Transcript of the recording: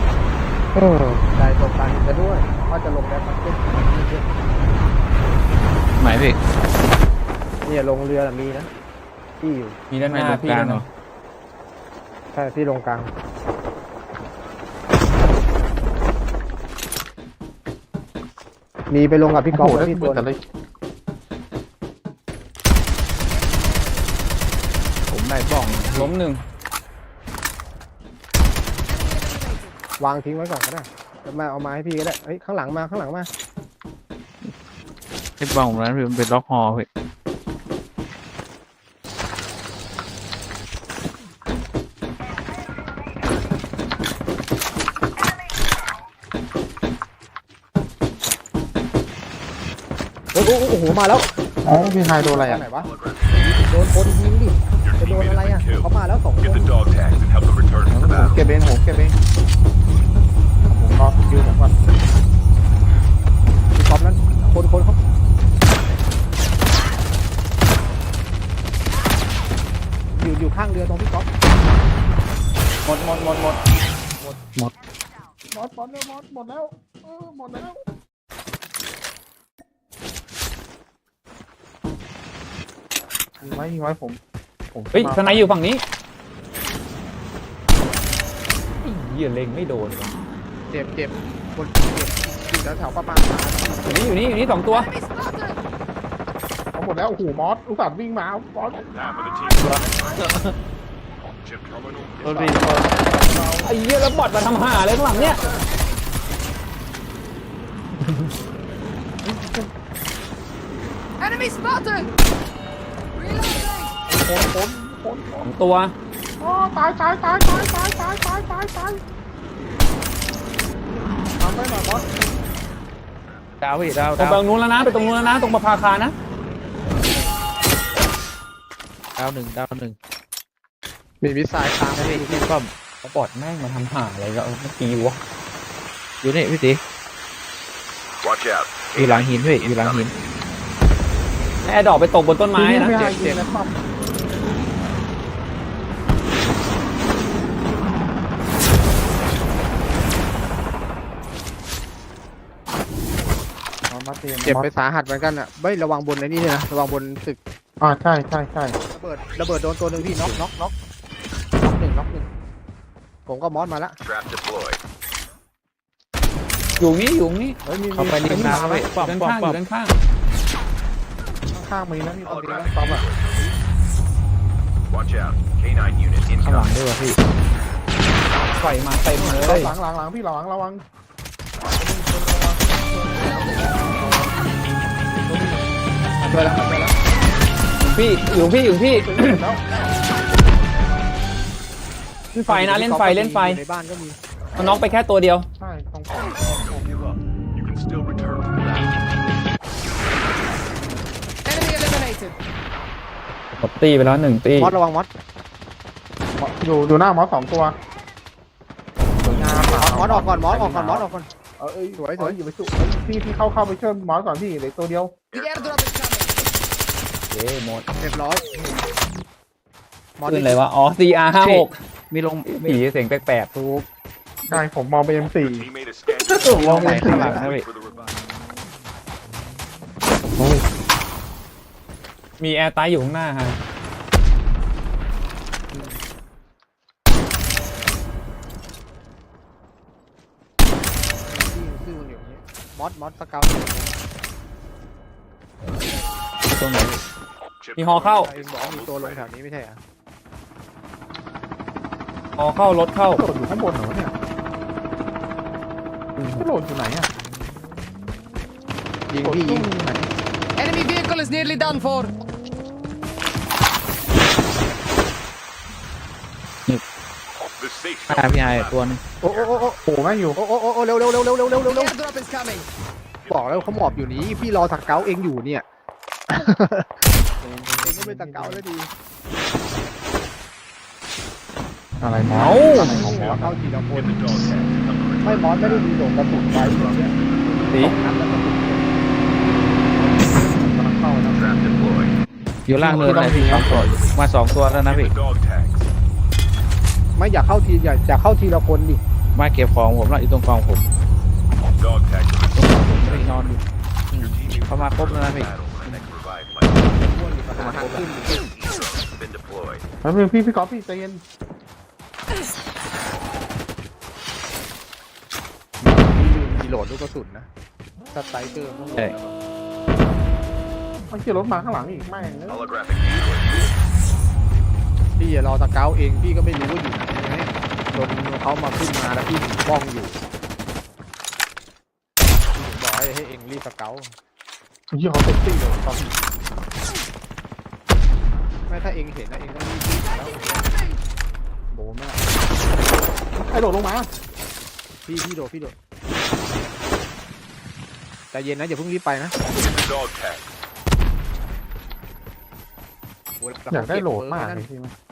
เออได้ตกตังค์จะด้วยว่าจะลงแบ็คมาร์เก็ตไหนพี่เนี่ยลงเรือน่ะมีนะที่อยู่มีด้านหไม่น้าลงพี่กลางนะเหรอใช่พี่ลงกลางมีไปลงกับพี่กอล์ฟแล้วพี่ตัวหนึ่งผมได้บ้องล้มหนึ่ง วางทิ้งไว้ก่อนก็ได้แล้วมาเอามาให้พี่ก็ได้เฮ้ยข้างหลังมาข้างหลังมาไอ้บ้องผมนั้นพี่มันเป็นล็อกฮอพี่โอ้โหโอ้โหมาแล้วอ๋อพี่ไฮโดนอะไรอะ ไหนวะโดนคนยิงดิจะโดนอะไรอะเขามาแล้วสองค Get น the dog tags and help them return to the ผม battle. เก็บเองผมเก็บเองผมร อคิวผมก่อนพี่กอล์ฟนั้นคนคนเขาอยู่อยู่ข้างเรือตรงพี่กอล์ฟหมดหมดหมดหมดหมดหมดแล้วหมดหมดแล้วเออหมดแล้วยิงไว้ยิงไว้ผมผมเฮ้ยมาทนายอยู่ฝั่งนี้ไอ้เหี้ยเล็งไม่โดนว่ะ เจ็บเจ็บคนเจ็บอยู่แถวๆประมาณอยู่นี่อยู่นี่อยู่นี่สองตัวเอาหมดแล้วโอ้โหมอสอุตส่าห์วิ่งมาบอส Half of the team. Chip terminal. รถพี่ไอ้เหี้ยแล้วบอดมาทำห่าอะไรข้างหลังเนี่ย Enemy spotted! คนคนคน สองตัว อ๋อตายตายตายตายตายตายตายตายตายทำได้หน่อยบอสดาวพี่ดาวตรงดาวไปตรงนู้นแล้วนะไปตรงนู้นแล้วนะตรงประภาคารนะดาวหนึ่งดาวหนึ่งมีมิสไซล์ค้างไอ้พี่พี่ป้อมแล้วบอดแม่งมาทำห่าอะไรก็เมื่อกี้วะอยู่นี่พี่ตี Watch out. อยู่หลังหินพี่อยู่หลังหินแอร์ดรอปไปตกบนต้นไม้นะไม่ได้ยิง เอามาเตรียมเจ็บไปสาหัสเหมือนกันอะเฮ้ยระวังบนไอ้นี่ด้วยนะระวังบนตึกอ่าใช่ใช่ใช่ระเบิดระเบิดโดนตัวหนึ่งพี่น็อกน็อกน็อกน็อกหนึ่งน็อกหนึ่งผมก็มอสมาละ Trap deployed. อยู่นี่อยู่นี่เฮ้ยมีเข้าไปริมน้ำแล้วพี่ป้อมด้านป้อมข้างอป้อมยู่ด้านข้างข้างๆมีนะมีคนเดียวนะป้อมอะ Watch out. K9 unit ข้างหลัง incoming. ด้วยวะพี่ไฟมาเต็มเลยหลังหลังหลังพี่หลังระวัง ช่วยแล้วช่วยแล้วพี่อยู่พี่อยู่พี่แล้วเล่นไฟนะเล่นไฟเล่นไฟในบ้านก็มี มันน็อกไปแค่ตัวเดียว ใช่ตรงกลาง Don't give up. You can still return to the battle. Enemy eliminated! กดตีไปแล้วหนึ่งตีมอสระวังมอสอยู่อยู่หน้ามอสสองตัวสวยงามมอสออกก่อนมอสออกก่อนมอสออกก่อน เออเอ้ยสวยสวยอย่าไปสุพี่พี่เข้าเข้าไปช่วยมอสก่อนพี่เหลือตัวเดียว The airdrop is coming! เย้หมดเรียบร้อยมอสขึ้นเลยวะอ๋อ CR ห้าหกมีลงผีเสียงแปลกๆทุกใช่ผมมองไปเอ็มสี่ Teammate is scanning. มองไปข้างหลังนะพี่ For the revive. มีแอร์ไตอยู่ข้างหน้าฮะ ที่ซื่อมันอยู่อย่างนี้ม อสมอสสเกลตรงไหน Chip มีฮอเข้า เองบอกว่ามีตัวลงแถวนี้ไม่ใช่เหรอฮอเข้ารถเข้า โหลดอยู่ข้างบนเหรอเนี่ยโหลดอยู่ไหนอะยิงพี่ยิงไหน Enemy vehicle is nearly done for! The safe หน้าพี่ไอ collapsed. ตัวนึงโอ้โอ้โอ้โอ้โอ้แม่งอยู่โอ้โอ้โอ้โอ้เร็วเร็วเร็วเร็วเร็วเร็วเร็วเร็ว airdrop is coming! บอกแล้วเขาหมอบอยู่นี้พี่รอถักเกาเองอยู่เนี่ย เองก็ไม่ถักเกาแล้วดีอะไรมอเอาสอะไรของมอสเข้าทีละคน Get the dog tags and help them ไม่ return. มอสไม่ได้มีส่งกระสุนไปเนี่ยสีนัดแล้วกระสุนกำลังเข้านะ อยู่ล่างเนินเลยพี่สองตัวอยู่มาสองตัวแล้วนะพี่ dog tags. ไม่อยากเข้าทีอย่าอย่าเข้าทีละคนดิมาเก็บของผมแล้วอยู่ตรงกองผม Dog tag ตรงกองผมไม่นอนอยู่ Your team เขามาครบแล้วนะพี่ battle for the next revived flight. อ้วนอยู่ประหาทางขึ้น Been deployed. แล้วพี่พี่พี่ก๊อฟพี่ใจเย็นมีโหลดลูกกระสุนนะสไตรเกอร์ต้องโหลดใช่มันขี่รถมาข้างหลังอีกแม่งเอ้ย Holographic decoy. พี่อย่ารอสเกาต์เองพี่ก็ไม่รู้ว่าอยู่ไหนใช่ไหมโดนเขามาขึ้นมาแล้วพี่ถึงบ้องอยู่พี่ถึงบอกให้ให้เองรีบสเกาต์ยี่ห้อเซ็กซี่เลยก๊อฟไม่ถ้าเองเห็นนะเองต้องรีบวิ่งแล้วโดนแม่ไอ้โดดลงมาพี่พี่โดดพี่โดดใจเย็นนะอย่าเพิ่งรีบไปนะ Dog tag. โอ้แต่อยากเขได้เบโหลดมากเบอร์เลไว้ยพี่มั้ย